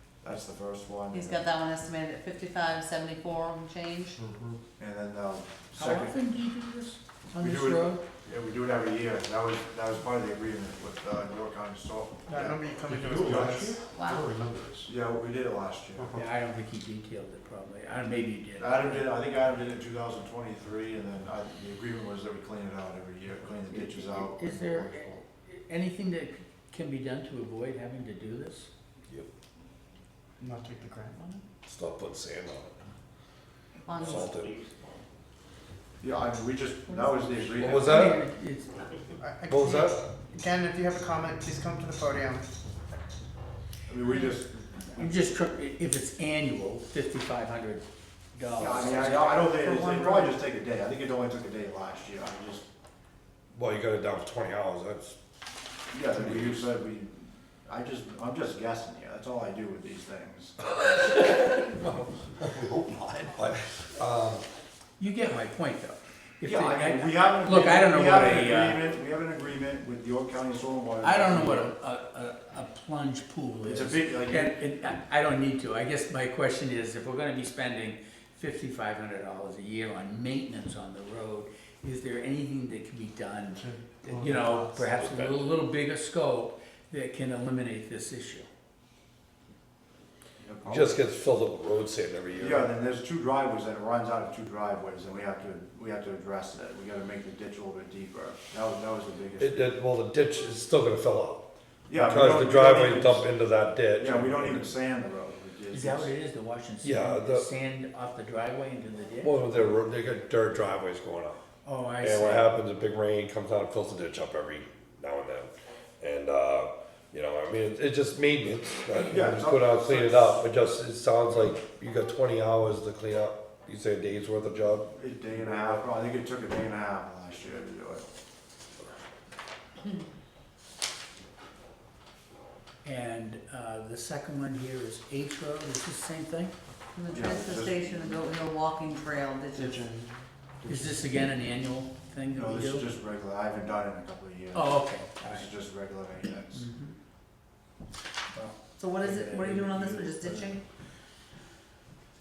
that's the first one. He's got that one estimated at fifty-five, seventy-four and change. And then, um, How second. often do you do this? On We this do it- road? Yeah, we do it every year, that was, that was part of the agreement with, uh, York County Salt. I remember you coming to Did us. you do it with last this. year? I Wow. don't remember this. Yeah, we did it last year. Yeah, I don't think he detailed it probably, I, maybe he did. Adam did, I think Adam did it in two thousand twenty-three, and then I, the agreement was that we clean it out every year, clean the ditches out. Is there anything that can be done to avoid having to do this? Not take the grant money? Stop putting sand on On it, salt it. Yeah, I mean, we just, that was the What agreement. was that? I mean, it's- I- I What was can't- that? Jen, if you have a comment, please come to the podium. I mean, we just, I'm just, tr- if it's annual, fifty-five hundred yeah, I mean, dollars. I, I don't think, For it's- one it probably road. just take a day, I think it only took a day last year, I just, Well, you got it down to twenty hours, that's, yeah, I mean, you said we, I just, I'm just guessing here, that's all I do with these things. but, um, You get my point, though. If Yeah, they- I mean, we have an. Look, I don't know we what have an a, uh, agreement- We have an agreement with York County Soil and Water. I don't know what a, a, a- a plunge pool is. It's a big, like, And, and I- I don't need to, I guess my question is, if we're gonna be spending fifty-five hundred dollars a year on maintenance on the road, is there anything that can be done, that, you know, perhaps a little, little bigger scope that can eliminate this issue? it just gets filled up with road sand every Yeah, year. then there's two driveways that runs out of two driveways, and we have to, we have to address that, we gotta make the ditch a little bit deeper, that was, that was the It, biggest. that, well, the ditch is still gonna fill up, Yeah, we don't- because we the don't driveway even- dump into that ditch. Yeah, we don't even sand the road. we just- Is that what it is, the washing Yeah, sand, the the- sand off the driveway into the ditch? Well, they're, ro- they got dirt driveways going up. Oh, I And what see. happens, a big rain comes out and fills the ditch up every now and then. And, uh, you know, I mean, it- it's just maintenance, uh, you Yeah, just it's go not- down, clean it up, it just, it sounds like you got twenty hours to clean up, you say a day's worth of job? A day and a half, oh, I think it took a day and a half last year to do it. And, uh, the second one here is H Road, is this the same thing? From the Yeah, transfer just- station, the Goat Hill walking trail ditches. Is this again an annual thing that No, we this is do? just regular, I haven't done it in a couple of years. Oh, okay, all This is right. just regular maintenance. Mhm. Well, So what is it, what are you doing on this, we're just ditching?